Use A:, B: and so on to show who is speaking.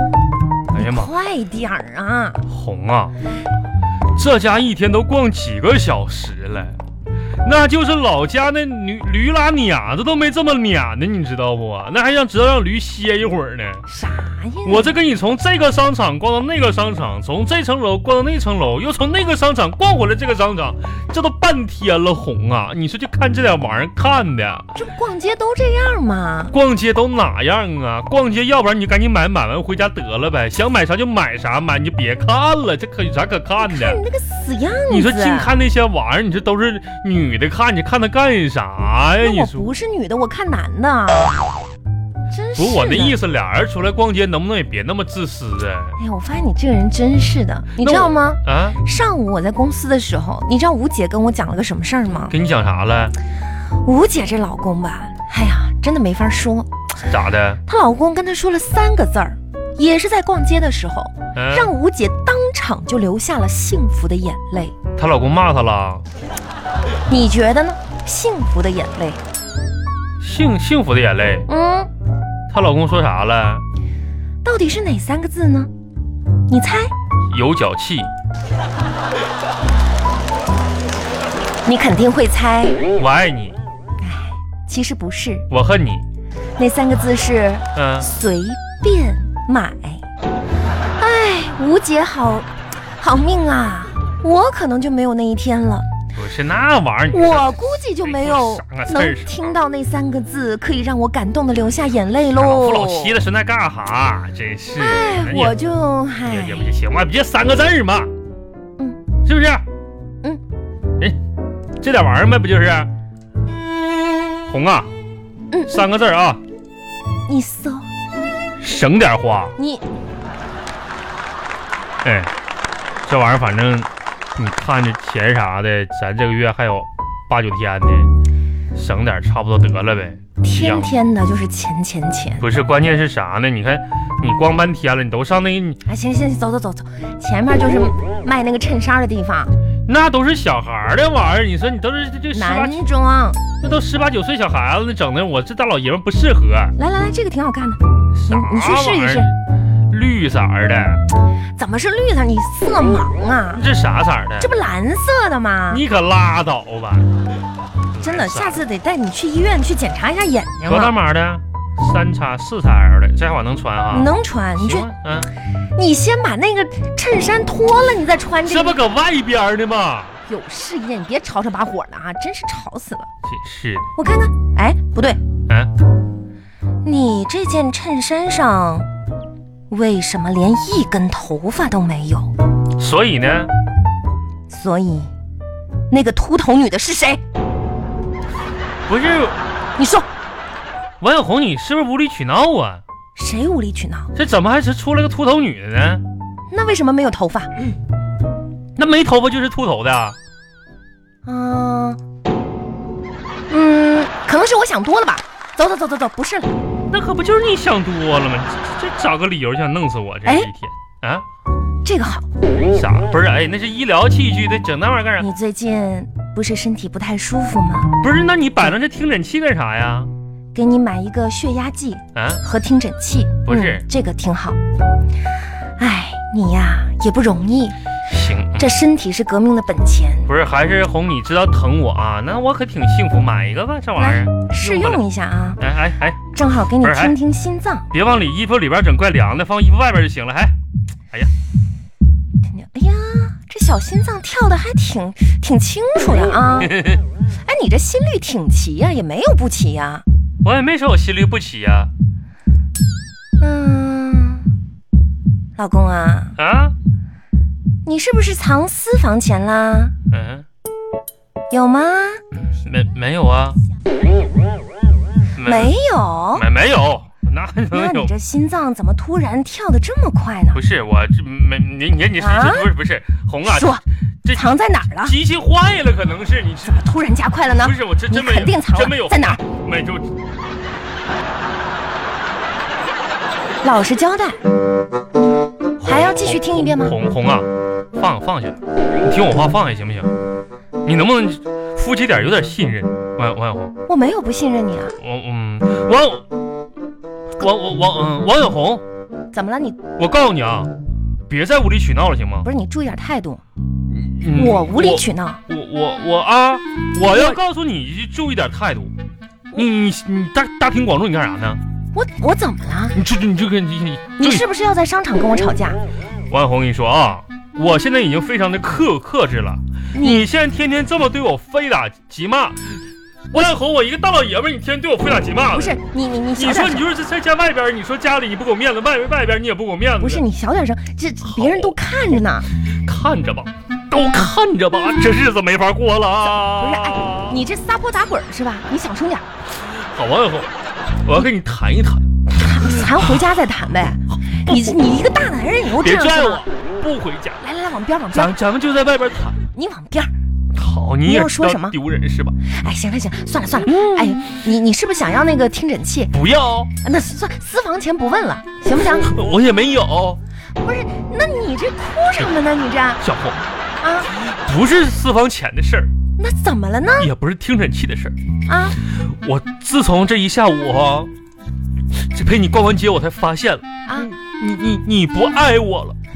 A: 哎呀妈，
B: 快点儿啊！
A: 红啊，这家一天都逛几个小时了，那就是老家那驴驴拉撵子都没这么撵的，你知道不啊？那还想知道让驴歇一会儿呢。
B: 啥呀？
A: 我这跟你从这个商场逛到那个商场，从这层楼逛到那层楼，又从那个商场逛回来这个商场，这都半天了，红啊！你说就看这点玩意儿看的，
B: 这逛街都这样吗？
A: 逛街都哪样啊？逛街要不然你就赶紧买，买完回家得了呗，想买啥就买啥，买你就别看了，这可有啥可看
B: 看
A: 的
B: 你？那个死样子！
A: 啊
B: 啊
A: 你说净看那些玩意儿，你这都是女的看，你看她干啥呀？
B: 那
A: 哎你
B: 我
A: 说
B: 不是女的，我看男的，真是
A: 不是我的意
B: 思。
A: 思，俩人出来逛街能不能也别那么自私啊？
B: 哎呀，我发现你这个人真是的，你知道吗？
A: 啊，
B: 上午我在公司的时候，你知道吴姐跟我讲了个什么事儿吗？
A: 跟你讲啥了？
B: 吴姐这老公吧，哎呀，真的没法说。
A: 咋的？
B: 她老公跟她说了三个字儿，也是在逛街的时候，
A: 嗯、
B: 让吴姐当场就流下了幸福的眼泪。
A: 她老公骂她了，
B: 你觉得呢？幸福的眼泪，
A: 幸幸福的眼泪。
B: 嗯，
A: 她老公说啥了？
B: 到底是哪三个字呢？你猜？
A: 有脚气。
B: 你肯定会猜，
A: 我爱你，
B: 其实不是，
A: 我恨你。
B: 那三个字是
A: 嗯、
B: 随便买。哎，吴姐好，好命啊！我可能就没有那一天了，
A: 不是那玩意儿，你
B: 我估计就没有
A: 哎这
B: 能
A: 是啥
B: 听到那三个字，可以让我感动的流下眼泪
A: 老
B: 喽
A: 夫。老妻了，说那干啥？真是。
B: 哎
A: 那，你
B: 我就哎
A: 也，也不行嘛，别三个字儿嘛，
B: 嗯，
A: 是不是？
B: 嗯，
A: 哎，这点玩意儿呗，不就是？红啊，
B: 嗯
A: 三个字儿啊，
B: 你搜
A: 省点花。
B: 你
A: 哎，这玩意儿反正你看着钱啥的，咱这个月还有八九天呢，省点儿差不多得了呗。
B: 天天的就是钱钱钱。
A: 不是，关键是啥呢？你看你逛半天了，你都上那个，
B: 啊，行行，行走走走走，前面就是卖那个衬衫的地方，
A: 那都是小孩儿的玩意儿。你说你都是这这十八
B: 男，装。
A: 那都十八九岁小孩子，那整的我这大老爷们儿不适合。
B: 来来来，这个挺好看的，
A: 啥
B: 你去试一
A: 玩意儿
B: 试，
A: 绿色儿的，
B: 怎么是绿色？你色盲啊？
A: 这啥色儿的
B: 这？不蓝色的吗？
A: 你可拉倒吧！
B: 真的，
A: 蓝色
B: 下次得带你去医院去检查一下眼睛啊
A: 多大
B: 了。
A: 码的？三叉四叉 L 的，这还我能穿啊？
B: 你能穿，你去
A: 行，啊，嗯，
B: 你先把那个衬衫脱了，你再穿这
A: 这不
B: 个。
A: 搁外边儿呢吗？
B: 有事业，你别吵吵把火的啊！真是吵死了。
A: 真是的，
B: 我看看，哎，不对，
A: 嗯，
B: 你这件衬衫上为什么连一根头发都没有？
A: 所以呢，
B: 所以，那个秃头女的是谁？
A: 不是
B: 你说
A: 王小红，你是不是无理取闹啊？
B: 谁无理取闹？
A: 这怎么还是出了个秃头女的呢？
B: 那为什么没有头发？
A: 那没头发就是秃头的啊，
B: 嗯，嗯，可能是我想多了吧。走走走走走，不是了。
A: 那可不就是你想多了吗？这这这找个理由想弄死我，这
B: 哎
A: 一天啊，
B: 这个好，
A: 啥不是？哎，那是医疗器具，那整那玩意儿干啥？
B: 你最近不是身体不太舒服吗？
A: 不是，那你摆弄这听诊器干啥呀？
B: 给你买一个血压计
A: 啊，
B: 和听诊器。
A: 不是
B: 嗯这个挺好。哎，你呀也不容易，
A: 行，
B: 这身体是革命的本钱，
A: 不是，还是红，你知道疼我啊？那我可挺幸福，买一个吧，这玩意儿。
B: 试
A: 用不了
B: 用一下啊，
A: 哎哎哎，
B: 正好给你
A: 不是哎
B: 听听心脏。
A: 别往里衣服里边整，怪凉的，放衣服外边就行了。还、
B: 哎呀，这小心脏跳的还挺挺清楚的啊！哎，你这心率挺齐呀、也没有不齐呀、
A: 我也没说我心律不齐呀、
B: 嗯，老公啊，
A: 啊。
B: 你是不是藏私房钱啦？
A: 嗯，
B: 有吗？
A: 没没有啊？
B: 没有。
A: 没没有，那
B: 那
A: 能
B: 你
A: 有？
B: 这心脏怎么突然跳的这么快呢
A: 不？是我这没你你你是
B: 啊
A: 不是不是红啊？
B: 说
A: 这
B: 藏在哪儿了？
A: 机器坏了，可能是你是
B: 突然加快了呢
A: 不？是我真
B: 你
A: 真没有
B: 肯定藏
A: 真没有
B: 了，在哪儿？
A: 没就
B: 老实交代。还要继续听一遍吗？
A: 红红啊，放放下，你听我话放下行不行？你能不能夫妻点有点信任？王王小红，
B: 我没有不信任你啊，
A: 我嗯我王王王嗯王小红，
B: 怎么了你？
A: 我告诉你啊，别再无理取闹了，行吗
B: 不？是你注意点态度，
A: 嗯
B: 我无理取闹。
A: 我我我啊！我要
B: 我
A: 告诉你，注意点态度。你你你大大庭广众，你干啥呢？
B: 我我怎么了？
A: 你这你这个你你
B: 你
A: 这
B: 是不是要在商场跟我吵架？
A: 王小红，我跟你说啊，我现在已经非常的克克制了。你现在天天这么对我非打即骂，王小红，我一个大老爷们儿，你天天对我非打即骂的
B: 不是你你你小点
A: 你说
B: 声
A: 你。就是在家外边儿，你说家里你不给我面子，外外边儿你也不给我面子。
B: 不是你小点声，这这别人都看着呢。
A: 看着吧，都看着吧，
B: 嗯
A: 这日子没法过了啊！
B: 不是哎，你这撒泼打滚儿是吧？你小声哎点儿，
A: 好王小红，我要跟你谈一谈，嗯
B: 咱回家再谈 呗。你你一个大男人，以后这
A: 别
B: 样
A: 拽
B: 是
A: 我
B: 吗？，
A: 不回家，
B: 来来来，往边儿往边儿，
A: 咱咱们就在外边谈。
B: 你往边儿。
A: 好，
B: 你
A: 你也
B: 要说
A: 知道
B: 什么
A: 丢人是吧？
B: 哎，行了行了，算了算了。
A: 嗯
B: 哎，你你是不是想要那个听诊器？
A: 不要，
B: 那算私房钱不问了，行不行？
A: 我也没有。
B: 不是，那你这哭什么呢？你这啊，
A: 小红，不是私房钱的事儿，
B: 那怎么了呢？
A: 也不是听诊器的事儿。
B: 啊，
A: 我自从这一下午啊，这陪你逛完街，我才发现了，
B: 啊，
A: 你你你不爱我了。